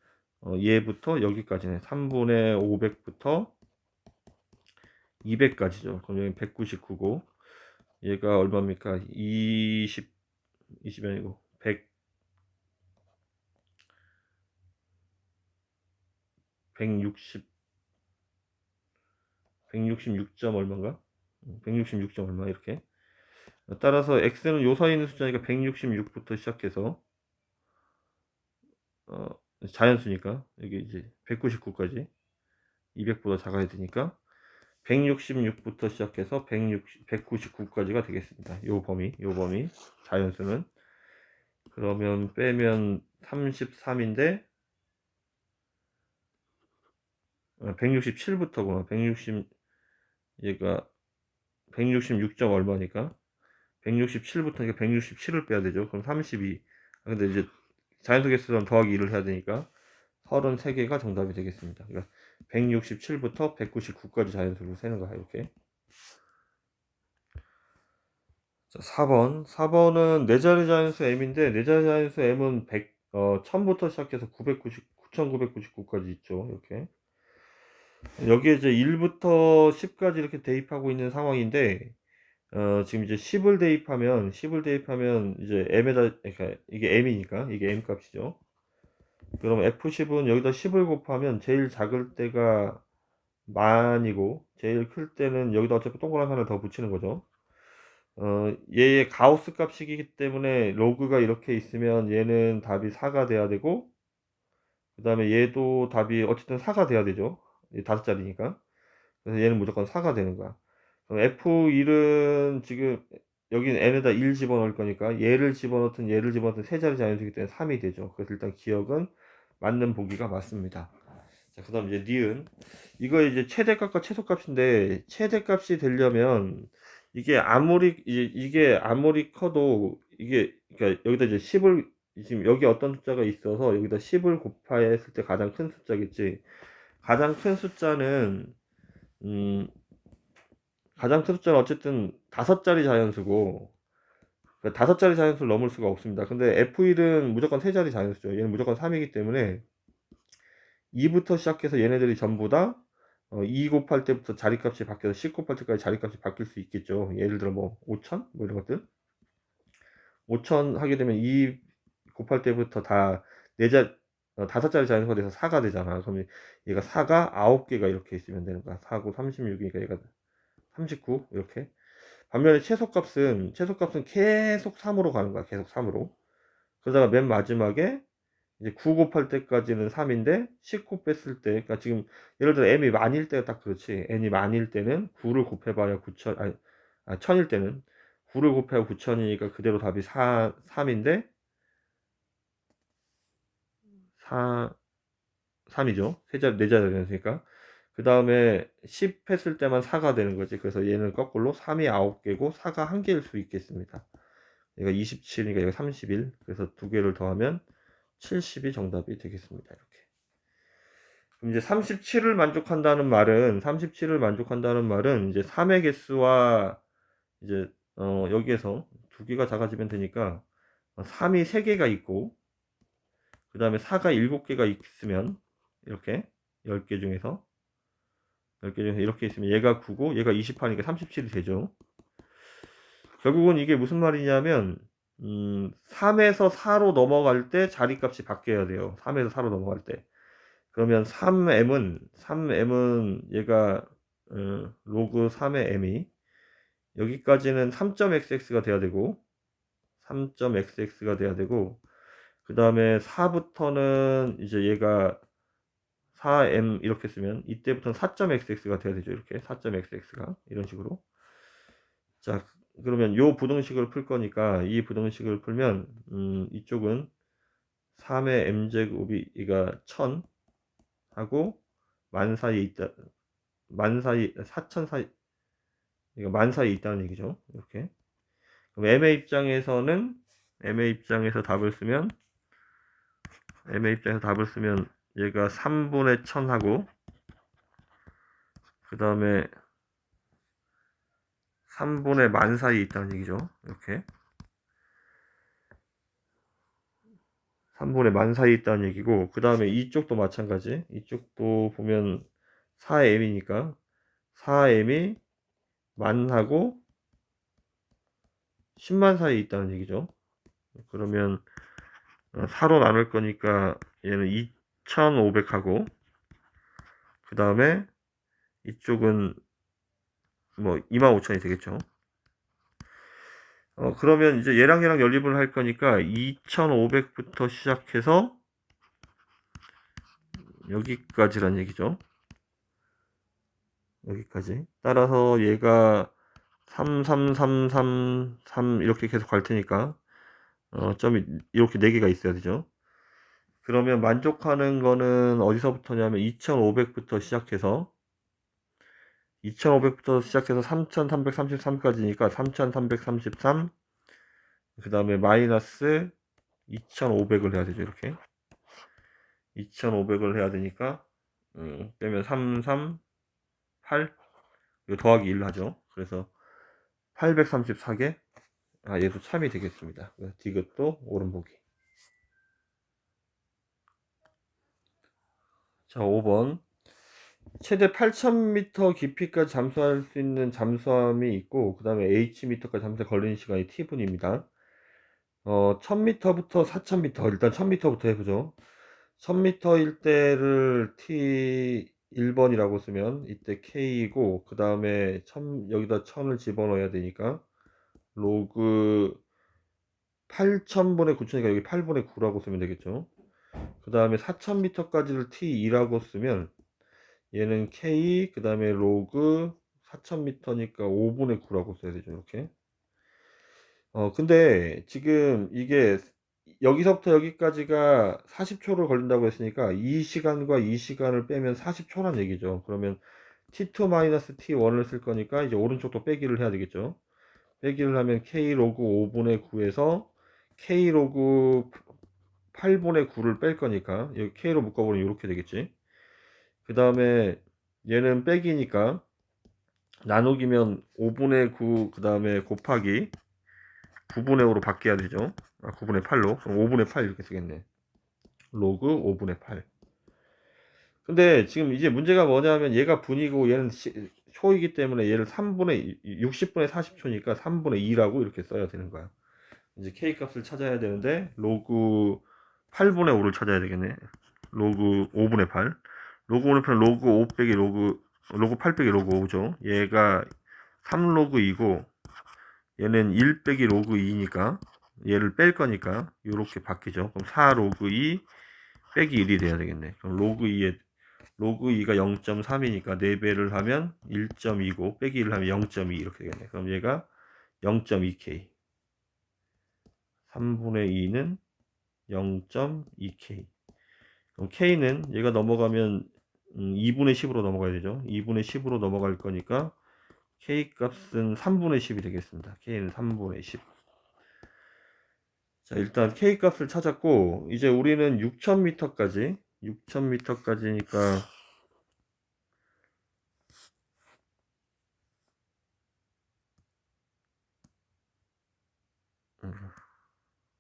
어, 얘부터 여기까지네. 3분의 500부터 200까지죠. 그럼 여기 199고 얘가 얼마입니까? 20 20이 아니고 100 160 166점 얼마인가? 166점 얼마 이렇게 따라서 x는 요 사이에 있는 숫자니까 166부터 시작해서 어, 자연수니까 여기 이제 199까지 200보다 작아야 되니까 166부터 시작해서 160, 199까지가 되겠습니다. 요 범위, 요 범위 자연수는 그러면 빼면 33인데 167부터구나. 160 얘가 166점 얼마니까? 167부터 167을 빼야 되죠. 그럼 32. 아, 근데 이제 자연수 개수랑 더하기 1을 해야 되니까 33개가 정답이 되겠습니다. 그러니까 167부터 199까지 자연수로 세는 거야, 이렇게. 자, 4번. 4번은 네 자리 자연수 m인데 네 자리 자연수 m은 100, 어, 1000부터 시작해서 990, 9999까지 있죠. 이렇게. 여기에 이제 1부터 10까지 이렇게 대입하고 있는 상황인데 어, 지금 이제 10을 대입하면 10을 대입하면 이제 m에다 그러니까 이게 m이니까 이게 m 값이죠. 그럼 f10은 여기다 10을 곱하면 제일 작을 때가 만이고 제일 클 때는 여기다 어차피 동그란 하나를 더 붙이는 거죠. 어, 얘의 가우스 값이기 때문에 로그가 이렇게 있으면 얘는 답이 4가 돼야 되고 그 다음에 얘도 답이 어쨌든 4가 돼야 되죠. 다섯 자리니까. 그래서 얘는 무조건 4가 되는 거야. 그럼 F1은 지금 여기는 n에다 1 집어넣을 거니까 얘를 집어넣든 얘를 집어넣든 세 자리 자연수이기 때문에 3이 되죠. 그래서 일단 기억은 맞는 보기가 맞습니다. 자, 그 다음 이제 니은. 이거 이제 최대값과 최소값인데, 최대값이 되려면, 이게 아무리, 이게 아무리 커도, 이게, 그러니까 여기다 이제 10을, 지금 여기 어떤 숫자가 있어서 여기다 10을 곱하였을 때 가장 큰 숫자겠지. 가장 큰 숫자는, 음, 가장 큰 숫자는 어쨌든 다섯 자리 자연수고, 그러니까 다섯 자리 자연수를 넘을 수가 없습니다. 근데 F1은 무조건 세 자리 자연수죠. 얘는 무조건 3이기 때문에 2부터 시작해서 얘네들이 전부 다 어, 2 곱할 때부터 자리값이 바뀌어서 10 곱할 때까지 자리값이 바뀔 수 있겠죠. 예를 들어 뭐 5천 뭐 이런 것들 5천 하게 되면 2 곱할 때부터 다 네자 어, 다섯 자리 자연수가 돼서 4가 되잖아. 그러면 얘가 4가 9개가 이렇게 있으면 되는 거야. 4고 36이니까 얘가 39 이렇게. 반면에 최소값은 최소값은 계속 3으로 가는 거야. 계속 3으로. 그러다가 맨 마지막에 이제 9 곱할 때까지는 3인데 19 뺐을 때 그러니까 지금 예를 들어 m이 만일 때가 딱 그렇지. n이 만일 때는 9를 곱해 봐야 9천 아니 아, 천일 때는 9를 곱해야 9천이니까 그대로 답이 4 3인데 4 3이죠. 세 자리 네 자리 되니까 그 다음에 10 했을 때만 4가 되는 거지. 그래서 얘는 거꾸로 3이 9개고 4가 1개일 수 있겠습니다. 얘가 27이니까 얘가 31. 그래서 두 개를 더하면 70이 정답이 되겠습니다. 이렇게. 그럼 이제 37을 만족한다는 말은 37을 만족한다는 말은 이제 3의 개수와 이제 어 여기에서 두 개가 작아지면 되니까 3이 3개가 있고 그 다음에 4가 7개가 있으면 이렇게 10개 중에서 10개 중에서 이렇게 있으면 얘가 9고 얘가 28이니까 37이 되죠. 결국은 이게 무슨 말이냐면 음, 3에서 4로 넘어갈 때 자리값이 바뀌어야 돼요. 3에서 4로 넘어갈 때. 그러면 3m은 3m은 얘가 어, 로그 3의 m이 여기까지는 3.xx가 돼야 되고 3.xx가 돼야 되고 그 다음에 4부터는 이제 얘가 4m 이렇게 쓰면 이때부터는 4.xx가 돼야 되죠. 이렇게 4.xx가 이런 식으로. 자, 그러면 요 부등식을 풀 거니까 이 부등식을 풀면 음, 이쪽은 3의 m제곱이 이가 1000 하고 만 사이에 있다 만 사이 4천 사이 이거 만 사이에 있다는 얘기죠. 이렇게. 그럼 m의 입장에서는 m의 입장에서 답을 쓰면 m의 입장에서 답을 쓰면 얘가 3분의 1000 하고 그 다음에 3분의 만 사이에 있다는 얘기죠. 이렇게. 3분의 만 사이에 있다는 얘기고, 그 다음에 이쪽도 마찬가지. 이쪽도 보면 4m이니까, 4m이 만하고 10만 사이에 있다는 얘기죠. 그러면 4로 나눌 거니까 얘는 2500하고, 그 다음에 이쪽은 뭐 25,000이 되겠죠. 어, 그러면 이제 얘랑 얘랑 연립을 할 거니까 2,500부터 시작해서 여기까지란 얘기죠. 여기까지. 따라서 얘가 33333 이렇게 계속 갈 테니까 어, 점이 이렇게 4개가 있어야 되죠. 그러면 만족하는 거는 어디서부터냐면 2500부터 시작해서 2500부터 시작해서 3333까지니까 3333 그 다음에 마이너스 2500을 해야 되죠 이렇게 2500을 해야 되니까 음, 빼면 338 이거 더하기 1 하죠 그래서 834개 아 얘도 참이 되겠습니다. 디귿도 오른보기. 자 5번. 최대 8000m 깊이까지 잠수할 수 있는 잠수함이 있고 그 다음에 Hm까지 잠수에 걸리는 시간이 T분입니다. 어 1000m부터 4000m 일단 1000m부터 해보죠? 1000m일 때를 T 1번이라고 쓰면 이때 K이고 그 다음에 1000 여기다 1000을 집어넣어야 되니까 로그 8000분의 9천이니까 여기 8분의 9라고 쓰면 되겠죠? 그 다음에 4000m까지를 T2라고 쓰면 얘는 K 그 다음에 로그 4000m니까 5분의 9라고 써야 되죠 이렇게. 어 근데 지금 이게 여기서부터 여기까지가 40초를 걸린다고 했으니까 이 시간과 이 시간을 빼면 40초란 얘기죠. 그러면 t2-t1을 쓸 거니까 이제 오른쪽도 빼기를 해야 되겠죠 빼기를 하면 k 로그 5분의 9에서 k 로그 8분의 9를 뺄 거니까 여기 k로 묶어보면 이렇게 되겠지. 그 다음에 얘는 빼기니까 나누기면 5분의 9 그 다음에 곱하기 9분의 5로 바뀌어야 되죠. 아 9분의 8로. 그럼 5분의 8 이렇게 쓰겠네. 로그 5분의 8 근데 지금 이제 문제가 뭐냐면 얘가 분이고 얘는 시, 초이기 때문에 얘를 3분의 60분의 40초니까 3분의 2라고 이렇게 써야 되는 거야. 이제 k 값을 찾아야 되는데 로그 8분의 5를 찾아야 되겠네. 로그 5분의 8 로그 5분의 8 로그 5 빼기 로그 로그 8 빼기 로그 5죠. 얘가 3로그 2고 얘는 1 빼기 로그 2니까 얘를 뺄 거니까 이렇게 바뀌죠. 그럼 4 로그 2 빼기 1이 돼야 되겠네. 그럼 로그 2에 로그 2가 0.3이니까 4배를 하면 1.2고 빼기 1을 하면 0.2 이렇게 되겠네. 그럼 얘가 0.2k 3분의 2는 0.2k 그럼 k는 얘가 넘어가면 2분의 10으로 넘어가야 되죠. 2분의 10으로 넘어갈 거니까 k 값은 3분의 10이 되겠습니다. k는 3분의 10 자, 일단 K 값을 찾았고, 이제 우리는 6000m까지, 6000m까지니까, 음.